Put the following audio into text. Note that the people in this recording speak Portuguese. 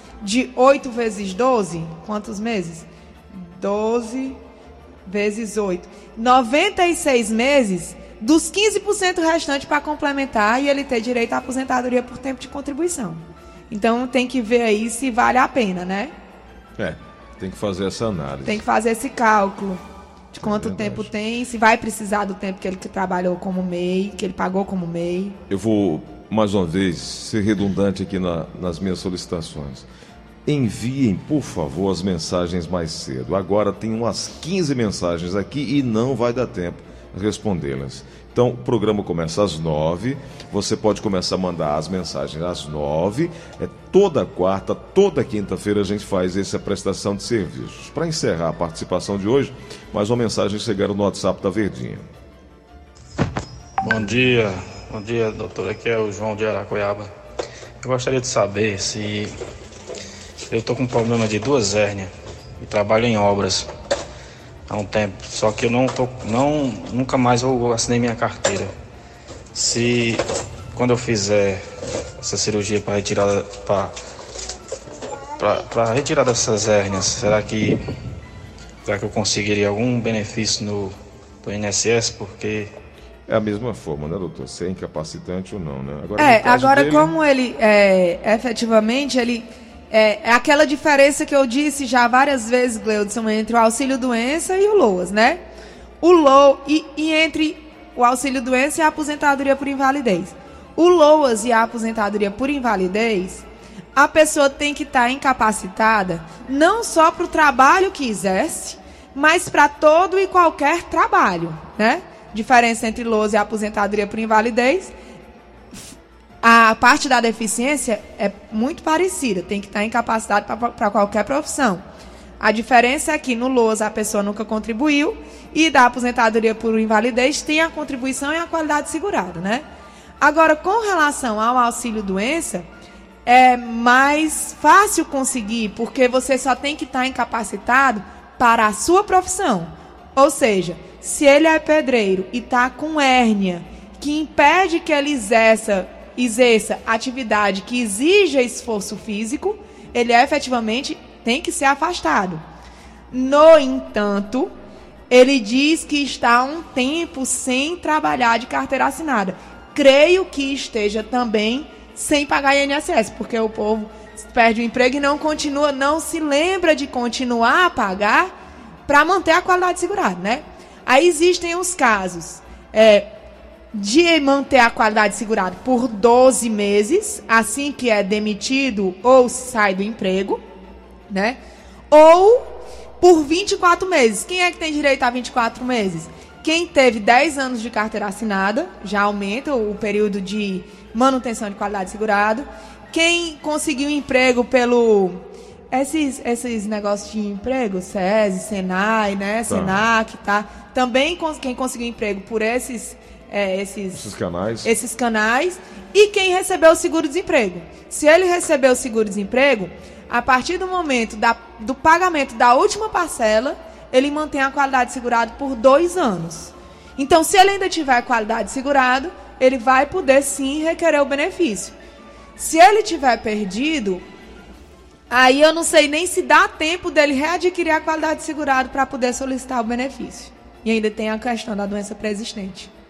de 8 vezes 12. Quantos meses? 12 vezes 8. 96 meses dos 15% restantes para complementar e ele ter direito à aposentadoria por tempo de contribuição. Então tem que ver aí se vale a pena, né? É, tem que fazer essa análise. Tem que fazer esse cálculo de quanto é tempo tem, se vai precisar do tempo que ele trabalhou como MEI, que ele pagou como MEI. Eu vou, mais uma vez, ser redundante aqui na, nas minhas solicitações. Enviem, por favor, as mensagens mais cedo. Agora tem umas 15 mensagens aqui e não vai dar tempo respondê-las. Então, o programa começa às nove. Você pode começar a mandar as mensagens às nove. É toda quarta, toda quinta-feira a gente faz essa prestação de serviços. Para encerrar a participação de hoje, mais uma mensagem chegaram no WhatsApp da Verdinha. Bom dia, bom dia, doutor. Aqui é o João de Aracoiaba. Eu gostaria de saber se eu estou com problema de duas hérnias e trabalho em obras há um tempo. Só que eu não tô, não, nunca mais vou assinei minha carteira. Se quando eu fizer essa cirurgia para retirar para retirar dessas hérnias, será que será que eu conseguiria algum benefício no do INSS? Porque é a mesma forma, né, doutor? Se é incapacitante ou não, né? Agora, é, agora dele... como ele é, efetivamente ele é, é, aquela diferença que eu disse já várias vezes, Gleudson, entre o auxílio-doença e o LOAS, né? O LOAS e, e, entre o auxílio-doença e a aposentadoria por invalidez. O LOAS e a aposentadoria por invalidez, a pessoa tem que estar tá incapacitada não só para o trabalho que exerce, mas para todo e qualquer trabalho, né? Diferença entre LOAS e aposentadoria por invalidez a parte da deficiência é muito parecida, tem que estar incapacitado para qualquer profissão. A diferença é que no LOAS a pessoa nunca contribuiu e da aposentadoria por invalidez tem a contribuição e a qualidade segurada, né? Agora, com relação ao auxílio doença, é mais fácil conseguir, porque você só tem que estar incapacitado para a sua profissão. Ou seja, se ele é pedreiro e está com hérnia que impede que ele exerça exerça atividade que exija esforço físico, ele efetivamente tem que ser afastado. No entanto, ele diz que está um tempo sem trabalhar de carteira assinada. Creio que esteja também sem pagar INSS, porque o povo perde o emprego e não continua, não se lembra de continuar a pagar para manter a qualidade segurada, né? Aí existem os casos. É, de manter a qualidade segurada por 12 meses, assim que é demitido ou sai do emprego, né? Ou por 24 meses. Quem é que tem direito a 24 meses? Quem teve 10 anos de carteira assinada, já aumenta o período de manutenção de qualidade segurada. Quem conseguiu emprego pelo esses, esses negócios de emprego, SESI, Senai, né, tá. Senac, tá? Também quem conseguiu emprego por esses é, esses, esses canais. esses canais e quem recebeu o seguro-desemprego. Se ele recebeu o seguro-desemprego, a partir do momento da, do pagamento da última parcela, ele mantém a qualidade segurada por dois anos. Então, se ele ainda tiver qualidade segurado, ele vai poder sim requerer o benefício. Se ele tiver perdido, aí eu não sei nem se dá tempo dele readquirir a qualidade segurada para poder solicitar o benefício. E ainda tem a questão da doença pré-existente.